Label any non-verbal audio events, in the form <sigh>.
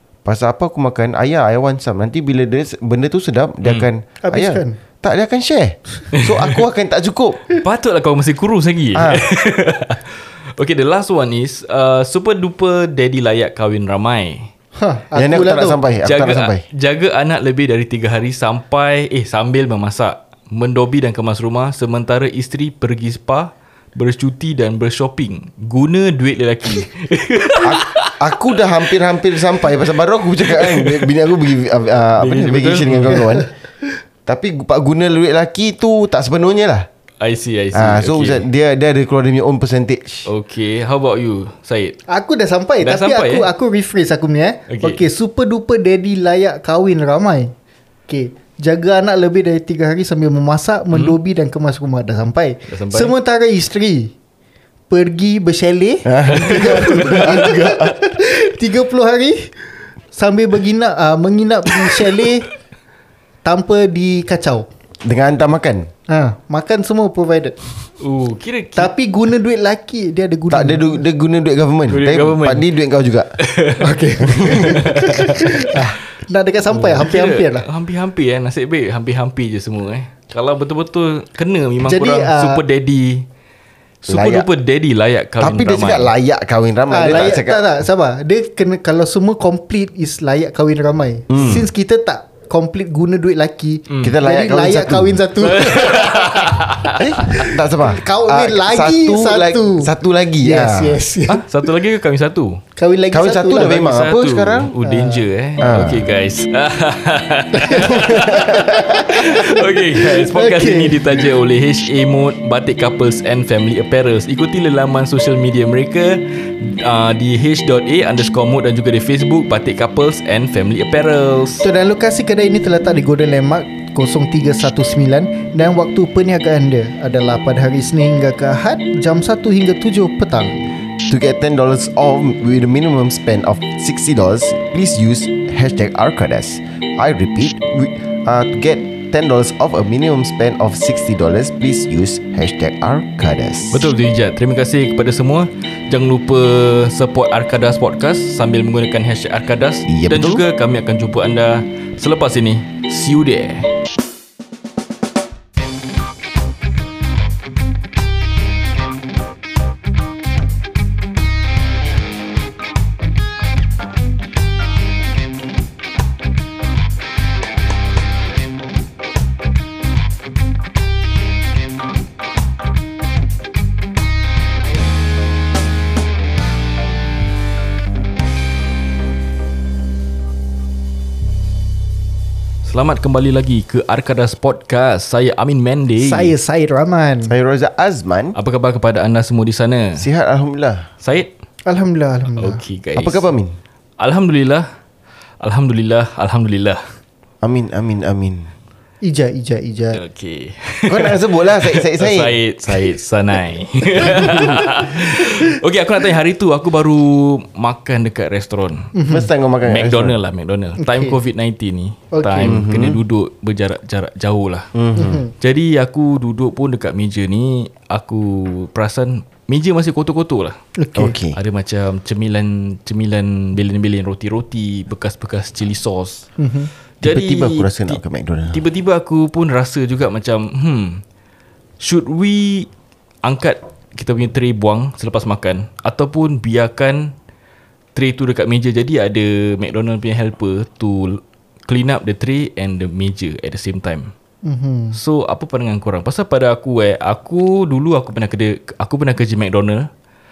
Pasal apa aku makan ayah I want some. Nanti bila dia se- benda tu sedap dia Hmm. akan ayah. Habiskan. Tak dia akan share. So aku akan tak cukup. Patutlah kau masih kurus lagi Ah. <laughs> Okay, the last one is uh, Super duper daddy layak kahwin ramai Hah, Yang ni aku lah tak nak tu. sampai. Aku tak nak sampai. Jaga anak lebih dari 3 hari sampai Eh, sambil memasak Mendobi dan kemas rumah Sementara isteri pergi spa Bercuti dan bershopping Guna duit <laughs> lelaki Aku, aku dah hampir-hampir sampai pasal baru aku cakap kan bini aku pergi uh, apa ni Vacation, betul. <laughs> vacation dengan kawan-kawan. Tapi pak guna duit lelaki tu tak sepenuhnya lah. I see, I see. Ah, so okay. Oh. okay. dia dia ada keluar dia punya own percentage. okay, how about you, Syed? Aku dah sampai Dah dah Tapi sampai, sampai, aku eh? aku rephrase aku punya eh Okay. okay. okay super duper daddy layak kahwin ramai Okay Jaga anak lebih dari 3 hari sambil memasak, mendobi dan kemas rumah dah sampai. Hmm. Dah sampai. Sementara isteri pergi <laughs> berseleh Ah, <laughs> 30 hari sambil berginap uh, menginap di chalet tanpa dikacau. Dengan hantar makan. Ha, makan semua provided. Oh, kira kira. Tapi guna duit laki dia ada guna. Tak ada du, dia guna duit government. Duit Duit Tapi government. government. Pak Ni duit kau <laughs> juga. Okay Ah, Nak dekat sampai Oh, Hampir-hampir lah Hampir-hampir eh, nasib baik hampir-hampir je semua eh. Kalau betul-betul kena memang Jadi, Jadi, korang uh, ah, super daddy. Super layak. duper daddy layak kahwin Tapi ramai. dia cakap layak kahwin ramai. Ah, dia layak, tak cakap tak, tak, sabar Dia kena Kalau semua complete Is layak kahwin ramai hmm. Since kita tak Complete guna duit laki hmm. Kita layak kahwin layak satu. kahwin <laughs> satu Eh, tak sabar. Kahwin Ah, lagi satu. lagi- satu lagi. Yes ah. <laughs> yes, yes. Ah, satu lagi ke kahwin satu? Kahwin lagi Kahwin satu, satu lah dah memang. Satu. apa sekarang? Oh danger eh Ah. Okay guys <laughs> Okay guys Podcast Okay. okay. ini ditaja oleh HA Mode Batik Couples and Family Apparels Ikuti lelaman social media mereka uh, Di h.a underscore mode Dan juga di Facebook Batik Couples and Family Apparels So dan lokasi kedai ini terletak di Golden Landmark 0319 Dan waktu perniagaan dia Adalah pada hari Senin hingga ke Ahad Jam 1 hingga 7 petang To get $10 off with a minimum spend of $60, please use hashtag Arkadas. I repeat, we, uh, to get $10 off a minimum spend of $60, please use hashtag Arkadas. Betul tu Ijat Terima kasih kepada semua Jangan lupa support Arkadas Podcast Sambil menggunakan hashtag Arkadas Ya, Dan betul. juga kami akan jumpa anda Selepas ini See you there Selamat kembali lagi ke Arkadas Podcast. Saya Amin Mendy. Saya Syed Rahman Saya Roza Azman. Apa khabar kepada anda semua di sana? Sihat Alhamdulillah. Syed? Alhamdulillah Alhamdulillah Okey guys. Ya. Apa khabar Min? Alhamdulillah. Alhamdulillah, alhamdulillah. Amin, amin, <laughs> amin. Ijat, ijat, ijat Okey. Kau nak sebut lah Said Said Said. Syed, Syed <laughs> Sanai. Okey, aku nak tanya hari tu aku baru makan dekat restoran. Mm-hmm. First time kau makan kat McDonald lah McDonald Time COVID-19 ni Okay. Time Mhm. kena duduk Berjarak-jarak jauh lah Jadi aku duduk pun Dekat meja ni Aku perasan Meja masih kotor-kotor lah restoran. Okay. Ada macam cemilan Cemilan Bilion-bilion roti-roti Bekas-bekas cili sauce Tiba-tiba aku rasa nak makan McDonald. Tiba-tiba aku pun rasa juga macam Hmm Should we Angkat kita punya tray buang Selepas makan Ataupun biarkan Tray tu dekat meja Jadi ada McDonald punya helper To clean up the tray and the meja At the same time mm-hmm. So apa pandangan korang Pasal pada aku eh Aku dulu aku pernah kerja Aku pernah kerja McDonald